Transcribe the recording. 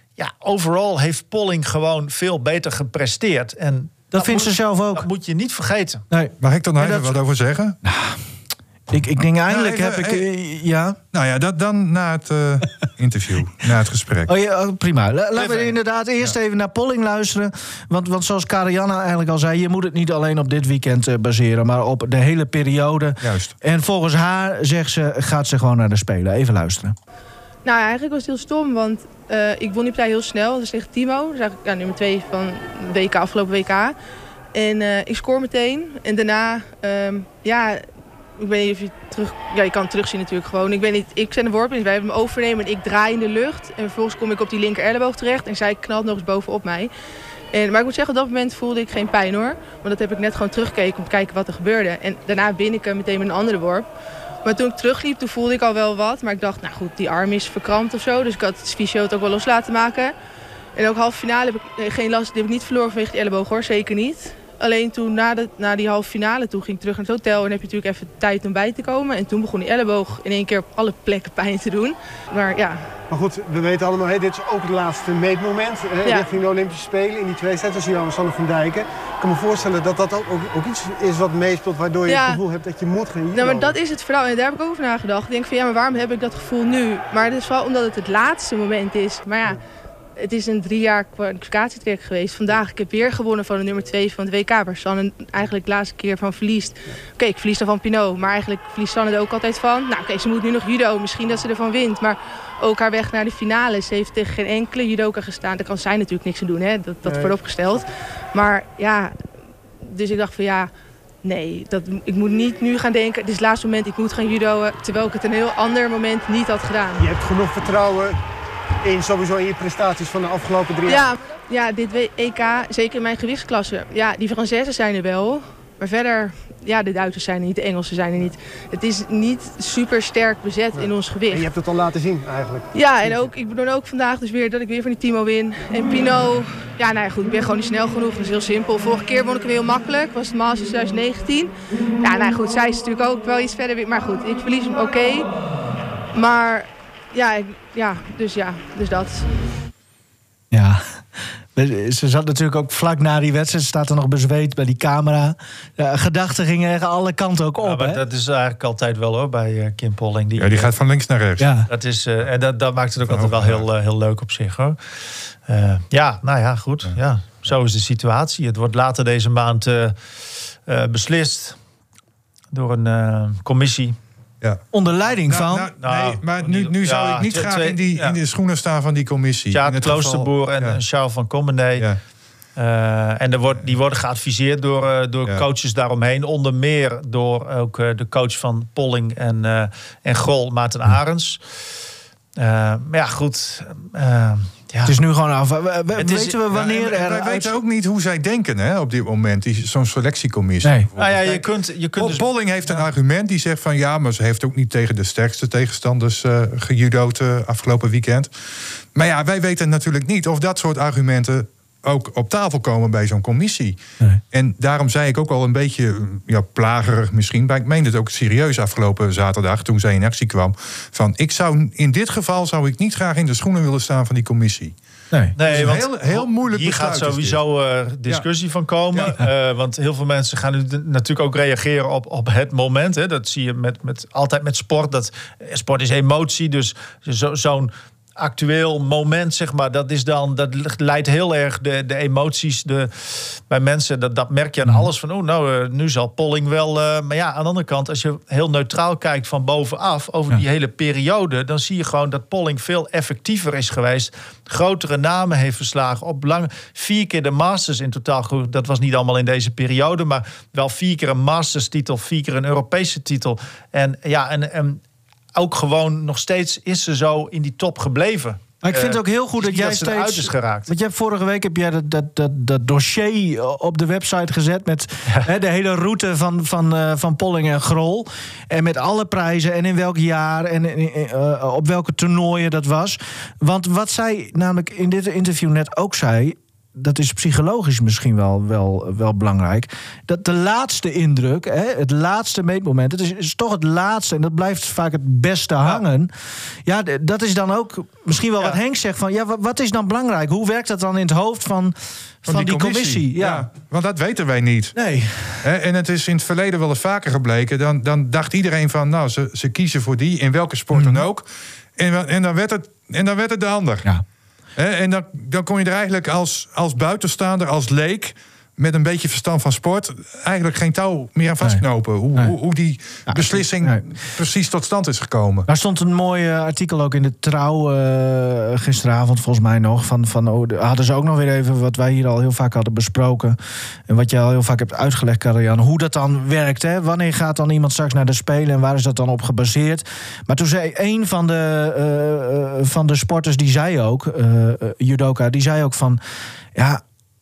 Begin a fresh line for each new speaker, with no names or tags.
ja, overal heeft Polling gewoon veel beter gepresteerd. En
Dat vindt
moet-
ze zelf ook.
Dat moet je niet vergeten.
Nee,
Mag ik er nog
En
even
dat-
wat over zeggen?
Ik, ik denk eindelijk
Nou,
heb
even-
ik... eh, ja.
Nou ja, dat dan na het eh, interview, na het gesprek.
Oh ja, oh, prima. La- Laten we inderdaad eerst even naar Polling luisteren. Want, want zoals Karianna eigenlijk al zei... je moet het niet alleen op dit weekend eh, baseren... maar op de hele periode.
Juist.
En volgens haar, zegt ze, gaat ze gewoon naar de Spelen. Even luisteren.
Nou, eigenlijk was het heel stom, want eh, ik won die partij heel snel. Dat is tegen Timo, dat is eigenlijk ja, nummer 2 van de WK, afgelopen WK. En eh, ik scoor meteen. En daarna, ehm, ja, ik weet niet of je terug... Ja, je kan het terugzien natuurlijk gewoon. Ik weet niet, ik zet een worp in, wij hebben hem overnemen en ik draai in de lucht. En vervolgens kom ik op die linker elleboog terecht en zij knalt nog eens bovenop mij. En, maar ik moet zeggen, op dat moment voelde ik geen pijn hoor. Want dat heb ik net gewoon teruggekeken om te kijken wat er gebeurde. En daarna win ik hem meteen met een andere worp. Maar toen ik terugliep, toen voelde ik al wel wat. Maar ik dacht, nou goed, die arm is verkrampt of zo. Dus ik had het fysio het ook wel los laten maken. En ook halve finale heb ik eh, geen last. Die heb ik niet verloren vanwege die elleboog hoor, zeker niet. Alleen toen na, de, na die halve finale, toen ging ik terug naar het hotel. En heb je natuurlijk even tijd om bij te komen. En toen begon die elleboog in één keer op alle plekken pijn te doen. Maar ja,
Maar goed, we weten allemaal, hè, dit is ook het laatste meetmoment hè,
Ja.
richting de Olympische Spelen. In die twee sets zie je aan Sander van Dijken. Ik kan me voorstellen dat dat ook, ook, ook iets is wat meespeelt... waardoor je
Ja.
het gevoel hebt dat je moet gaan
Nou, maar dat is het verhaal. En daar heb ik ook over nagedacht. Ik denk van ja, maar waarom heb ik dat gevoel nu? Maar het is vooral omdat het het laatste moment is. Maar ja, het is een drie jaar kwalificatietrek geweest. Vandaag, ik heb weer gewonnen van de nummer twee van het WK. Waar Sanne eigenlijk de laatste keer van verliest. Oké, ik verlies dan van Pinot. Maar eigenlijk verliest Sanne er ook altijd van. Nou oké, ze moet nu nog judo. Misschien dat ze ervan wint. Maar ook haar weg naar de finale. Ze heeft tegen geen enkele judoka gestaan. Daar kan zij natuurlijk niks aan doen. Hè? Dat, dat
Nee.
opgesteld. Maar ja, dus ik dacht van ja... Nee, dat, ik moet niet nu gaan denken, dit is het laatste moment, ik moet gaan judoën. Terwijl ik het een heel ander moment niet had gedaan.
Je hebt genoeg vertrouwen in sowieso in je prestaties van de afgelopen drie jaar.
Ja, ja, dit EK, zeker in mijn gewichtsklasse. Ja, die Fransezen zijn er wel. Maar verder, ja, de Duitsers zijn er niet, de Engelsen zijn er niet. Het is niet super sterk bezet in ons
En
gewicht.
je hebt het al laten zien eigenlijk.
Ja, en ook, ik bedoel ook vandaag dus weer dat ik weer van die Timo win. En Pino, ja, nou ja, goed, ik ben gewoon niet snel genoeg. Dat is heel simpel. Vorige keer won ik hem heel makkelijk. was het Masters 2019. Ja, nou ja, goed, zij is natuurlijk ook wel iets verder. weer. Maar goed, ik verlies hem oké. Maar ja, ik- ja, dus ja, dus dat.
Ja. Ze zat natuurlijk ook vlak na die wedstrijd. Ze staat er nog bezweet bij die camera. Ja, gedachten gingen echt alle kanten ook
Ja,
op.
maar
hè?
dat is eigenlijk altijd wel hoor bij eh, Kim Polling.
Ja, die gaat van links naar rechts.
ja.
Dat is, eh, en dat, dat maakt het ook
Van
altijd wel heel, eh, heel leuk op zich hoor. Eh, ja, nou ja, goed. Ja. zo is de situatie. Het wordt later deze maand eh, eh, beslist door een eh, commissie.
Ja.
Onder leiding
Nou,
van...
nou,
Nou,
nee, maar nu, nu
ja,
zou ik niet graag
twee-
in, die,
ja.
in de schoenen staan van die commissie. In het
Kloosterboer en,
ja.
Charles van Commenday.
Ja.
Eh, en er wordt, die worden geadviseerd door, eh, door
Ja.
coaches daaromheen. Onder meer door ook eh, de coach van Polling en, eh, en Grol, Maarten Arends. Eh, maar ja, goed. Ja.
Het is nu gewoon af. We- we-
Het is-
weten we wanneer
Ja, en
er...
wij
uit-
weten ook niet hoe zij denken hè, op dit moment. Die- Zo'n selectiecommissie.
Nee.
nou ja, je kunt, je kunt dus...
Polling heeft een argument die zegt van ja, maar ze heeft ook niet tegen de sterkste tegenstanders eh gejudo'd eh, afgelopen weekend. Maar ja, wij weten natuurlijk niet of dat soort argumenten ook op tafel komen bij zo'n commissie.
Nee.
En daarom zei ik ook al een beetje ja, plagerig misschien. Maar ik meende het ook serieus afgelopen zaterdag toen zij in actie kwam. Van ik zou in dit geval zou ik niet graag in de schoenen willen staan van die commissie.
Nee.
Nee,
is een
want
heel- heel moeilijk
hier gaat sowieso eh, discussie van komen. Eh, want heel veel mensen gaan nu de- natuurlijk ook reageren op, op het moment. Hè. Dat zie je met, met, altijd met sport. Dat, eh, sport is emotie, dus zo- zo'n actueel moment, zeg maar, dat is dan, dat leidt heel erg de, de emoties de, bij mensen. Dat, dat merk je aan alles van, oh, nou, eh, nu zal Polling wel. eh, maar ja, aan de andere kant, als je heel neutraal kijkt van bovenaf over die hele periode, dan zie je gewoon dat Polling veel effectiever is geweest. Grotere namen heeft verslagen. Op lang, vier keer de Masters in totaal. Dat was niet allemaal in deze periode, maar wel vier keer een Masters-titel, vier keer een Europese titel. En ja, en, en ook gewoon nog steeds is ze zo in die top gebleven.
Maar ik vind het ook heel goed
dus
dat jij
dat
steeds...
is geraakt.
Want jij hebt vorige week heb jij dat, dat, dat, dat dossier op de website gezet... met hè, de hele route van, van, eh, van Polling en Grol. En met alle prijzen en in welk jaar en eh, op welke toernooien dat was. Want wat zij namelijk in dit interview net ook zei... dat is psychologisch misschien wel, wel, wel belangrijk. Dat de laatste indruk, hè, het laatste meetmoment... het is, is toch het laatste en dat blijft vaak het beste hangen. Ja, dat is dan ook misschien wel
Ja.
wat Henk zegt van... ja, wa- wat is dan belangrijk? Hoe werkt dat dan in het hoofd van, van, die, commissie? Ja.
want dat weten wij niet.
Nee.
Hè, en het is in het verleden wel eens vaker gebleken. Dan, dan dacht iedereen van, nou, ze, ze kiezen voor die, in welke sport dan ook. En, en, dan, werd het, en dan werd het de ander.
Mhm. Ja.
En dan, dan kon je er eigenlijk als, als buitenstaander, als leek... met een beetje verstand van sport... eigenlijk geen touw meer aan vastknopen. Hoe,
Nee.
hoe, hoe die
Ja,
beslissing
nee.
precies tot stand is gekomen.
Daar stond een mooi eh, artikel ook in de Trouw eh, gisteravond, volgens mij nog. Van, van, oh, de- hadden ze ook nog weer even wat wij hier al heel vaak hadden besproken. En wat je al heel vaak hebt uitgelegd, Karajan. Hoe dat dan werkt. Hè? Wanneer gaat dan iemand straks naar de Spelen en waar is dat dan op gebaseerd? Maar toen zei een van de, eh, van de sporters, die zei ook, judoka, die zei ook van... Ja,